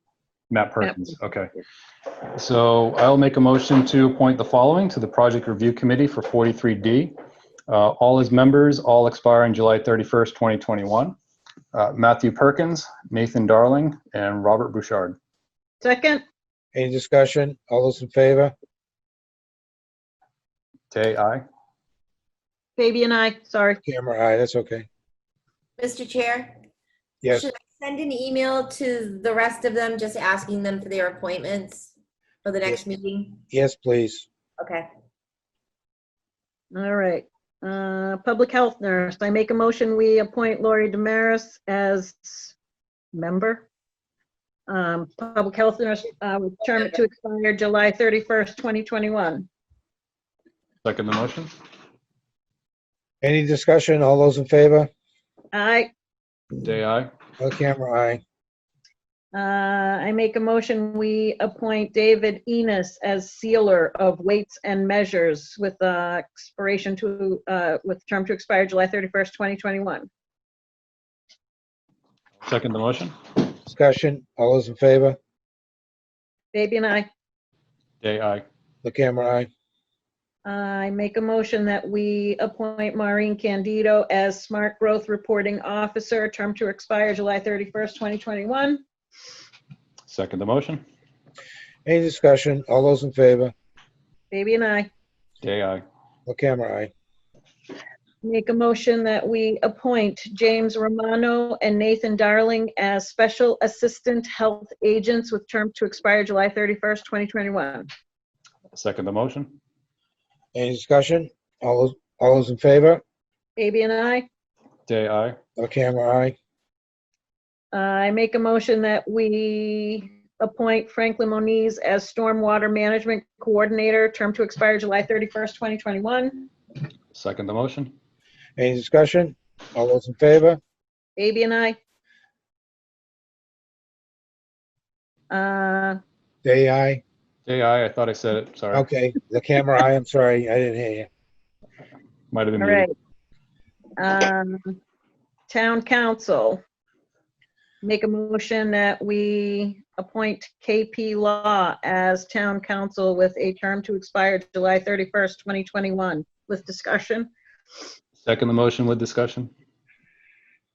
Matt Perkins? Okay. So I'll make a motion to appoint the following to the Project Review Committee for 43D. Uh, All as members, all expiring July 31st, 2021. Uh, Matthew Perkins, Nathan Darling, and Robert Bouchard. Second, Any discussion? All those in favor? Tay, aye. Baby and I, sorry. Camera, aye, that's okay. Mr. Chair? Yes, Should I send an email to the rest of them, just asking them for their appointments for the next meeting? yes, please. Okay. All right. Uh, Public Health Nurse, I make a motion, we appoint Lori Damaris as member. Um, Public Health Nurse, uh, with term to expire July 31st, 2021. Second the motion? Any discussion? All those in favor? I, Day, aye. Oh, camera, aye. uh, I make a motion, we appoint David Enos as sealer of weights and measures with, uh, expiration to, uh, with term to expire July 31st, 2021. Second the motion? Discussion? All those in favor? Baby and I. Day, aye. The camera, aye. I make a motion that we appoint Maureen Candido as Smart Growth Reporting Officer, term to expire July 31st, 2021. Second the motion? Any discussion? All those in favor? Baby and I Day, aye. The camera, aye. make a motion that we appoint James Romano and Nathan Darling as Special Assistant Health Agents with term to expire July 31st, 2021. Second the motion? Any discussion? All, those all those in favor? Baby and I. Day, aye. The camera, aye. I make a motion that we appoint Franklin Moniz as Stormwater Management Coordinator, term to expire July 31st, 2021. Second the motion? Any discussion? All those in favor? Baby and I. Uh, Day, aye. Day, aye. I thought I said it. Sorry. Okay, the camera, aye. I'm sorry, I didn't hear you. Might have been all muted. right. Um, Town Council. Make a motion that we appoint KP Law as Town Council with a term to expire July 31st, 2021, with discussion. Second the motion with discussion?